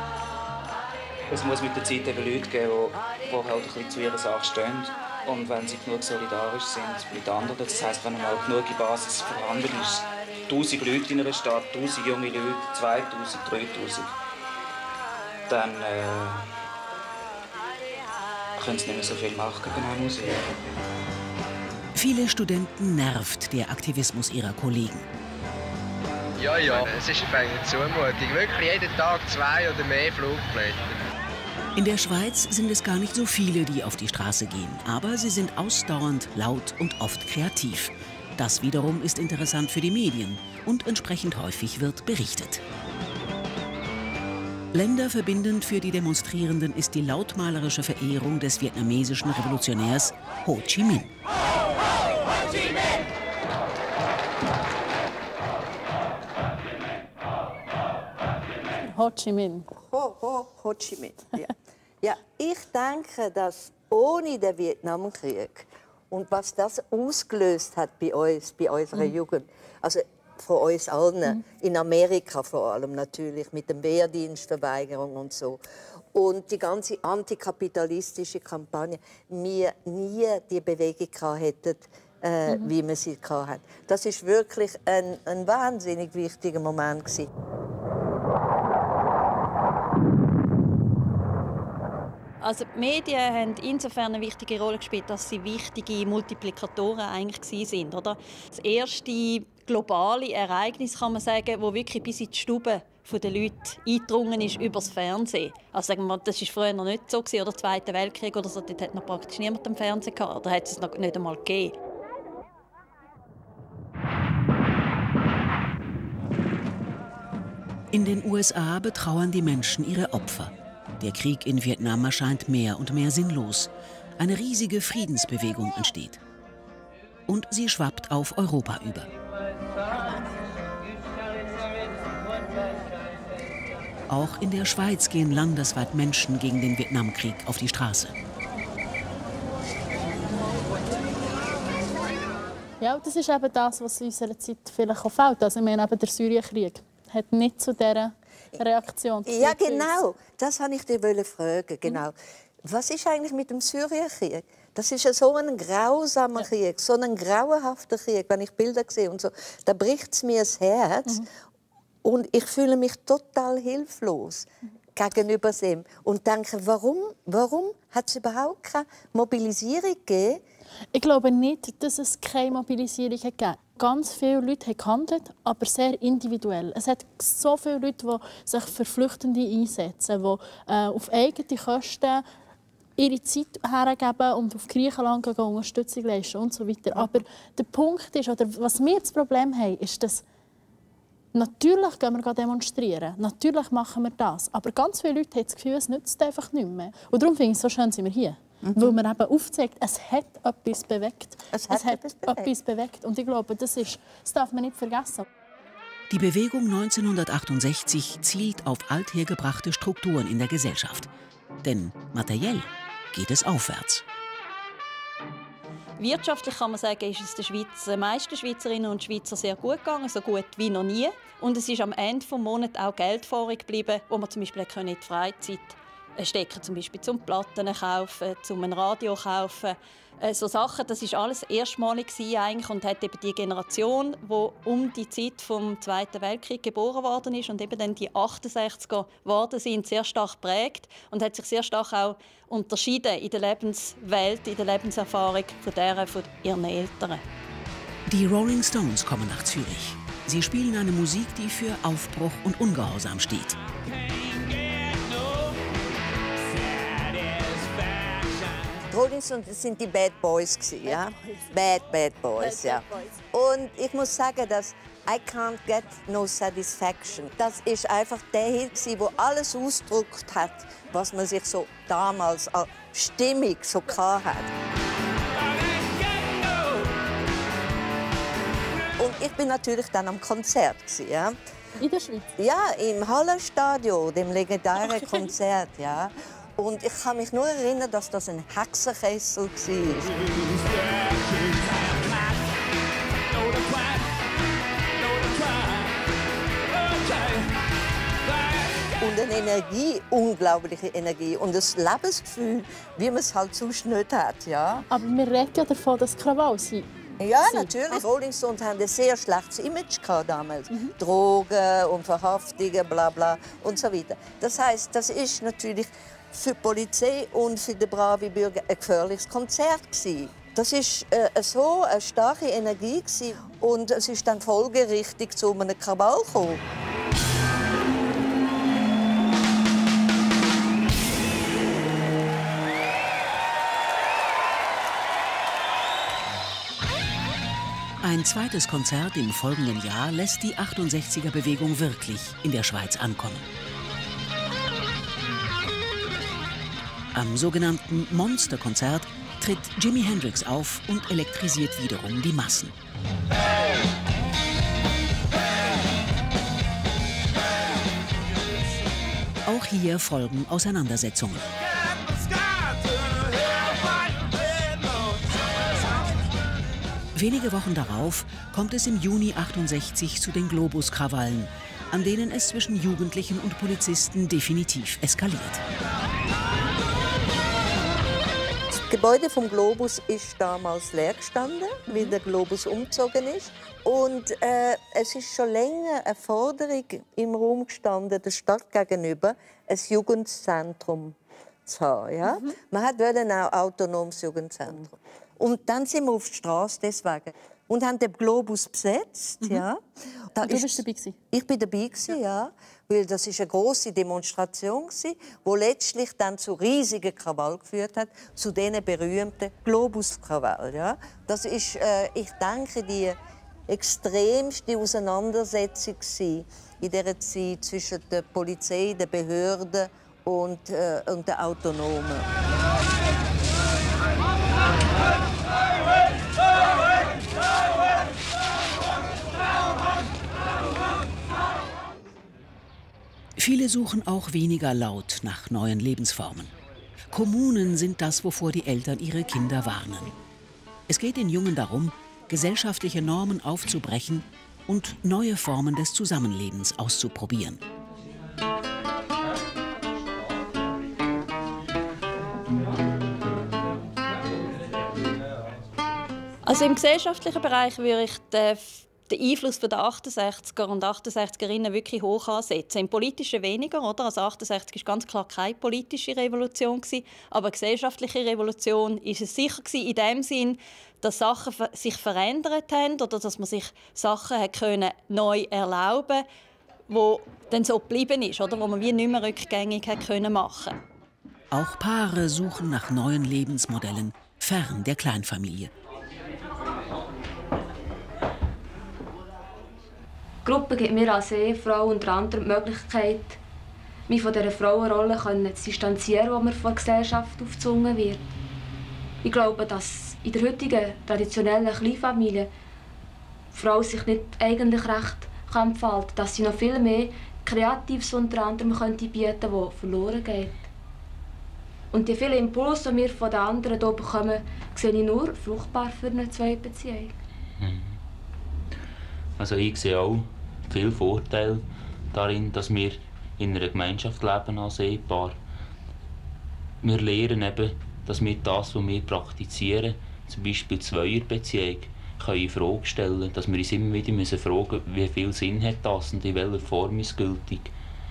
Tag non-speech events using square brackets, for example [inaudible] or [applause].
Es muss mit der Zeit eben Leute geben, die, die halt ein bisschen zu ihrer Sache stehen. Und wenn sie genug solidarisch sind mit anderen, das heisst, wenn mal genug die Basis vorhanden ist, 1000 Leute in einer Stadt, 1000 junge Leute, 2000, 3000, dann äh, können sie nicht mehr so viel machen gegen eine Musik. Viele Studenten nervt der Aktivismus ihrer Kollegen. Ja, ja, es ist eine Zumutung. Wirklich jeden Tag zwei oder mehr Flugblätter. In der Schweiz sind es gar nicht so viele, die auf die Straße gehen, aber sie sind ausdauernd, laut und oft kreativ. Das wiederum ist interessant für die Medien und entsprechend häufig wird berichtet. Länderverbindend für die Demonstrierenden ist die lautmalerische Verehrung des vietnamesischen Revolutionärs Ho Chi Minh. Ho Chi Minh. Ho, ho, Ho Chi Minh. Ja. [laughs] ja, ich denke, dass ohne den Vietnamkrieg und was das ausgelöst hat bei uns, bei unserer Mhm. Jugend, also von uns allen, in Amerika vor allem natürlich, mit dem Wehrdienstverweigerung und so. Und die ganze antikapitalistische Kampagne, wir nie die Bewegung gehabt hätten, äh, Mhm. wie wir sie gehabt haben. Das ist wirklich ein, ein wahnsinnig wichtiger Moment gewesen. Also die Medien haben insofern eine wichtige Rolle gespielt, dass sie wichtige Multiplikatoren eigentlich sind, oder? Das erste globale Ereignis kann man sagen, wo wirklich bis in die Stube der Leute eingedrungen ist über das Fernsehen. Also sagen wir, das ist früher noch nicht so gewesen, oder Zweiter Weltkrieg oder so, dort hat noch praktisch niemand am Fernsehen gehabt, oder hat es noch nicht einmal gegeben. In den USA betrauern die Menschen ihre Opfer. Der Krieg in Vietnam erscheint mehr und mehr sinnlos. Eine riesige Friedensbewegung entsteht. Und sie schwappt auf Europa über. Auch in der Schweiz gehen landesweit Menschen gegen den Vietnamkrieg auf die Straße. Ja, das ist eben das, was in unserer Zeit vielleicht auch fehlt. Also, ich meine, eben der Syrienkrieg hat nicht zu dieser Reaktion Ja, genau. Das wollte ich dir fragen. Genau. Was ist eigentlich mit dem Syrienkrieg? Das ist ja so ein grausamer Krieg, so ein grauenhafter Krieg. Wenn ich Bilder sehe und so, da bricht es mir das Herz. Und ich fühle mich total hilflos gegenüber dem. Und denke, warum, warum hat es überhaupt keine Mobilisierung gegeben? Ich glaube nicht, dass es keine Mobilisierung hat gegeben Ganz viele Leute haben gehandelt, aber sehr individuell. Es hat so viele Leute, die sich für Flüchtende einsetzen, die äh, auf eigene Kosten ihre Zeit hergeben und auf Griechenland gehen, Unterstützung leisten und so weiter. Aber der Punkt ist, oder was wir das Problem haben, ist, dass Natürlich gehen wir demonstrieren, natürlich machen wir das. Aber ganz viele Leute haben das Gefühl, es nützt einfach nicht mehr. Und darum finde ich es so schön, sind wir hier. Weil man eben aufzeigt, es hat etwas bewegt. Es hat etwas bewegt. etwas bewegt. Und ich glaube, das, ist, das darf man nicht vergessen. Die Bewegung 1968 zielt auf althergebrachte Strukturen in der Gesellschaft. Denn materiell geht es aufwärts. Wirtschaftlich kann man sagen, ist es den, Schweiz, den meisten Schweizerinnen und Schweizer sehr gut gegangen, so gut wie noch nie. Und es ist am Ende des Monats auch Geld vorig geblieben, wo man zum Beispiel in die Freizeit stecken, zum Beispiel zum Platten kaufen, zum ein Radio kaufen. Äh, So Sachen, das ist alles erstmalig eigentlich und hat eben die Generation, wo um die Zeit vom Zweiten Weltkrieg geboren worden ist und eben dann die 68er geworden sind, sehr stark prägt und hat sich sehr stark auch unterschieden in der Lebenswelt, in der Lebenserfahrung von der von ihren Eltern. Die Rolling Stones kommen nach Zürich. Sie spielen eine Musik, die für Aufbruch und Ungehorsam steht. Rolling Stones das sind die Bad Boys gewesen, ja? Bad, Bad Boys, ja. Und ich muss sagen, dass I Can't Get No Satisfaction, das ist einfach der Hit gewesen, wo alles ausgedrückt hat, was man sich so damals an Stimmung so gehabt hat. Und ich bin natürlich dann am Konzert gewesen, ja. In der Schweiz? Ja, im Hallenstadion, dem legendären Konzert, ja. Und ich kann mich nur erinnern, dass das ein Hexenkessel war. Und eine Energie, unglaubliche Energie und das Lebensgefühl, wie man es halt sonst nicht hat, ja. Aber wir reden ja davon, dass Krawall sind. Ja, natürlich. Rolling Stones haben ein sehr schlechtes Image gehabt damals. Drogen und Verhaftungen, bla bla und so weiter. Das heißt, das ist natürlich für die Polizei und für den braven Bürger ein gefährliches Konzert gewesen. Das ist äh, so eine starke Energie gewesen. und es ist dann folgerichtig zu einem Krawall gekommen. Ein zweites Konzert im folgenden Jahr lässt die 68er-Bewegung wirklich in der Schweiz ankommen. Am sogenannten Monster-Konzert tritt Jimi Hendrix auf und elektrisiert wiederum die Massen. Auch hier folgen Auseinandersetzungen. Wenige Wochen darauf kommt es im Juni 68 zu den Globus-Krawallen, an denen es zwischen Jugendlichen und Polizisten definitiv eskaliert. Das Gebäude vom Globus ist damals leer gestanden, weil der Globus umgezogen ist. Und äh, es ist schon länger eine Forderung im Raum gestanden, der Stadt gegenüber, ein Jugendzentrum zu haben. Ja? Man hat wollte auch autonomes Jugendzentrum. Und dann sind wir auf die Straße deswegen und haben den Globus besetzt. Mhm. Ja. Da du ist- bist dabei gewesen? Ich bin dabei gewesen, ja. Weil das ist eine große Demonstration gsi, wo letztlich dann zu riesigen Krawall geführt hat, zu diesen berühmten Globus-Krawall. Ja. Das ist, äh, ich denke, die extremste Auseinandersetzung in dieser Zeit zwischen der Polizei, den Behörden und, äh, und den Autonomen. Viele suchen auch weniger laut nach neuen Lebensformen. Kommunen sind das, wovor die Eltern ihre Kinder warnen. Es geht den Jungen darum, gesellschaftliche Normen aufzubrechen und neue Formen des Zusammenlebens auszuprobieren. Also im gesellschaftlichen Bereich würde ich den, den Einfluss der 68er und 68erinnen wirklich hoch ansetzen. Im politischen weniger, oder? Also 68 ist ganz klar keine politische Revolution gewesen, aber gesellschaftliche Revolution ist es sicher gewesen, in dem Sinn, dass Sachen sich verändert haben oder dass man sich Sachen hat können neu erlauben, wo dann so geblieben ist, oder? Wo man wie nicht mehr rückgängig hat können machen. Auch Paare suchen nach neuen Lebensmodellen fern der Kleinfamilie. Die Gruppe gibt mir als Ehefrau unter anderem die Möglichkeit, mich von dieser Frauenrolle zu distanzieren, die mir von der Gesellschaft aufgezwungen wird. Ich glaube, dass in der heutigen traditionellen Kleinfamilie die Frau sich nicht eigentlich recht kann entfalten dass sie noch viel mehr Kreatives unter anderem könnte bieten könnte, das verloren geht. Und die vielen Impulse, die wir von den anderen hier bekommen, sehe ich nur fruchtbar für eine Zweitbeziehung. Also ich sehe auch viel Vorteile darin, dass wir in einer Gemeinschaft leben als Ehepaar. Wir lernen eben, dass wir das, was wir praktizieren, zum Beispiel Zweierbeziehung, können in Frage stellen, dass wir uns immer wieder müssen fragen wie viel Sinn hat das und in welcher Form ist es gültig.